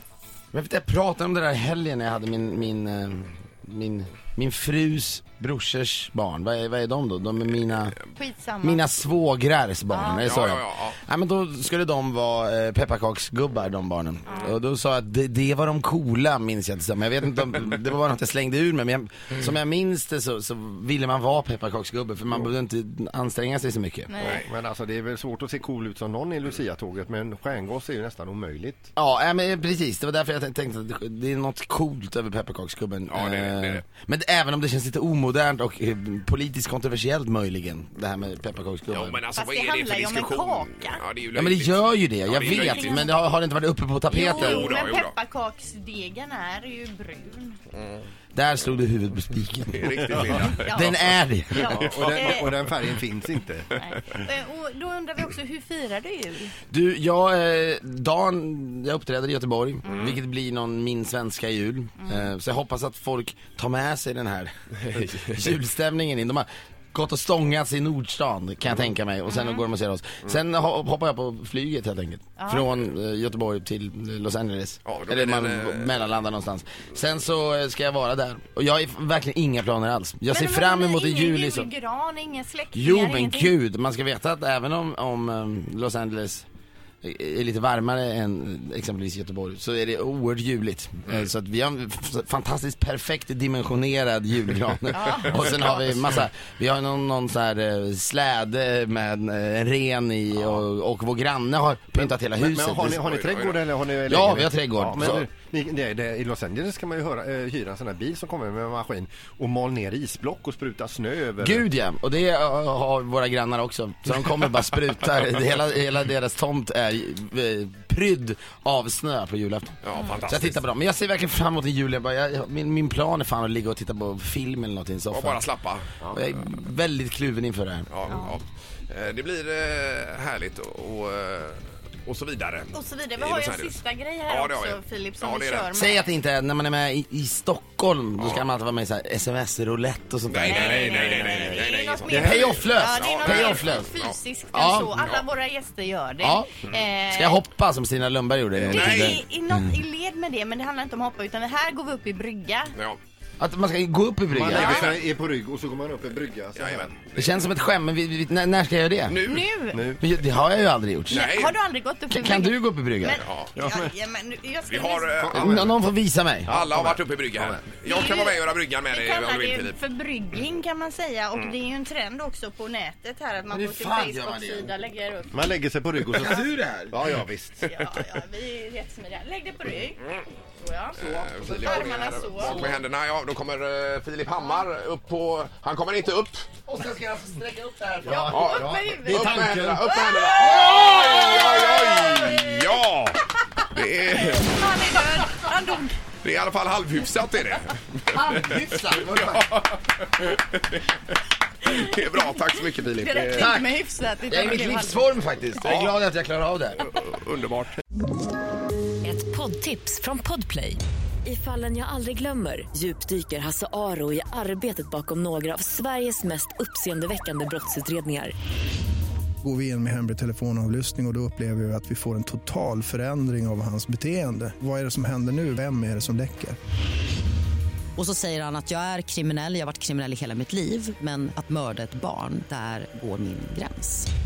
Men jag pratade om det där i helgen när jag hade min, min, eh, min, min frus brorsers barn. Vad är, vad är de då? De är mina... Skitsamma. Mina svågrars barn, det sa Ja, jag. ja, ja, ja. Nej, men då skulle de vara eh, pepparkaksgubbar, de barnen. Och då sa jag att det, det var de coola, minns jag inte. så. Men jag vet inte om, det var bara något jag slängde ur mig. Men jag, som jag minns det så, så ville man vara pepparkaksgubbe för man Mm. behövde inte anstränga sig så mycket. Nej. Men alltså det är väl svårt att se cool ut som någon i Lucia-tåget men stjärngoss är ju nästan omöjligt. Ja, nej, men eh, precis. Det var därför jag t- tänkte att det- det är något coolt över pepparkaksgubben. Ja, det är det, det är det. Eh, Men även om det känns lite omodernt och eh, politiskt kontroversiellt möjligen, det här med pepparkaksgubben. Ja, men alltså Fast vad det är det handlar för ju om en diskussion? kaka. Ja, det är ju Ja men det löjligt. gör ju det, jag det är vet. löjligt. Men det har, har det inte varit uppe på Jo, tapeten? Jodå, men jodå. pepparkaksdegen är ju brun. Där slog du huvudet på spiken. Det är Riktigt, Linda. Ja. Den är det. Ja. Och den, Eh, och den färgen finns inte. nej. Eh, Och då undrar vi också, hur firar du jul? Du, jag, eh, Dan, jag uppträder i Göteborg, Mm. vilket blir någon Min svenska jul. Eh, så jag hoppas att folk tar med sig den här julstämningen in. De har gått och stångats i Nordstan, Mm. kan jag tänka mig. Och sen går de och ser oss. Sen ho- hoppar jag på flyget helt enkelt. Från eh, Göteborg till eh, Los Angeles. Ja, då blir Eller det man en, eh, mellanlandar någonstans. Sen så eh, ska jag vara där. Och jag har ju verkligen inga planer alls. Jag ser Men- fram men emot en ingen jul liksom. i så. julgran, ingen släktingar, Jo men ingenting. gud, man ska veta att även om, om ehm, Los Angeles är lite varmare än exempelvis Göteborg så är det oerhört juligt. Mm. Eh, Så att vi har en f- fantastiskt perfekt dimensionerad julgran. och sen har vi massa, vi har någon, någon så här eh, släde med en, eh, en ren i och, och vår granne har pyntat hela Men, huset. men har, ni, har ni Oj, oj, oj. trädgård eller har ni vi har trädgård. Ja, Så- men, ni, det, det, I Los Angeles kan man ju höra, eh, hyra en sån här bil som kommer med en maskin och mal ner isblock och spruta snö över. Gud ja, och det eh, har våra grannar också. Så de kommer och bara sprutar, hela, hela deras tomt är eh, prydd av snö på julafton. Ja, Så jag fantastiskt. tittar på dem. Men jag ser verkligen fram emot en jul. Jag bara, jag, min, min plan är fan att ligga och titta på film eller något i en soffa. Och bara slappa. Och jag är väldigt kluven inför det här. Ja, ja. Eh, Det blir eh, härligt och, och, eh, och så vidare. Och så vidare. I Vi har ju Los en Angeles. sista grej här Ja, det har också, vi. Filip, som Ja, det vi är det. kör med. Säg att det inte är, när man är med i, i Stockholm, då ska man alltid vara med i så här sms-roulett och sånt Nej, där. nej, nej, nej, nej, nej, nej, Det nej. är något Det mer är payofflöst. Ja, det är något Ja, mer payofflöst. fysiskt Ja. än så. Alltså, Alla Ja. våra gäster gör det. Ja. Eh, Ska jag hoppa som Stina Lundberg gjorde? en gång i Nej. tiden? I, i, något, I led med det, men det handlar inte om hoppa utan det här går vi upp i brygga. Ja, Att man ska gå upp i bryggan? Man lägger sig är på rygg och så går man upp en brygga. Så här. jajamän. Det känns som ett skämt, men vi, vi, när, när ska jag göra det? Nu? Nu! Nu. Men Det har jag ju aldrig gjort. Nej. Har du aldrig gått upp i Kan, brygga? kan du gå upp i bryggan? Men, Ja. ja, ja, men, nu- jag ska Vi har... eh, Nå- Någon får visa mig. Alla har varit uppe i bryggan här. Jag kan vara med och göra bryggan med Vi dig om kallar du det vill, ju Filip. för bryggling kan man säga Mm. och det är ju en trend också på nätet här att man hur går till fan gör man det? Facebook-sida lägger upp. Man lägger sig på rygg och så... du det här? Ja, ja visst. Ja, ja, vi är jättesmidiga. Lägg dig på rygg. Så ja. Mm. Eh, Filip har Armarna det här så. bak med händerna. Ja, då kommer eh, Filip Hammar upp på... Han kommer inte upp. Och sen ska jag alltså sträcka upp det här. Ja, Upp med huvudet. Upp med händerna, upp med händerna. Oj, oj, oj, oj! Ja! Det är, Han är död. Han dog. det är i alla fall halvhyfsat är det. Handhyfsad, vadå? Det är bra, tack så mycket Filip. Det Det räckte Tack. inte med hyfsat. utan Jag är i det mitt blev livsform faktiskt. Jag är glad att jag klarar av det. här. är underbart. Ett poddtips från Podplay. I fallen jag aldrig glömmer djupdyker Hasse Aro i arbetet bakom några av Sveriges mest uppseendeväckande brottsutredningar. Går vi in med hemlig telefonavlyssning och, och då upplever vi att vi får en total förändring av hans beteende. Vad är det som händer nu? Vem är det som läcker? Och så säger han att jag är kriminell, jag har varit kriminell i hela mitt liv men att mörda ett barn, där går min gräns.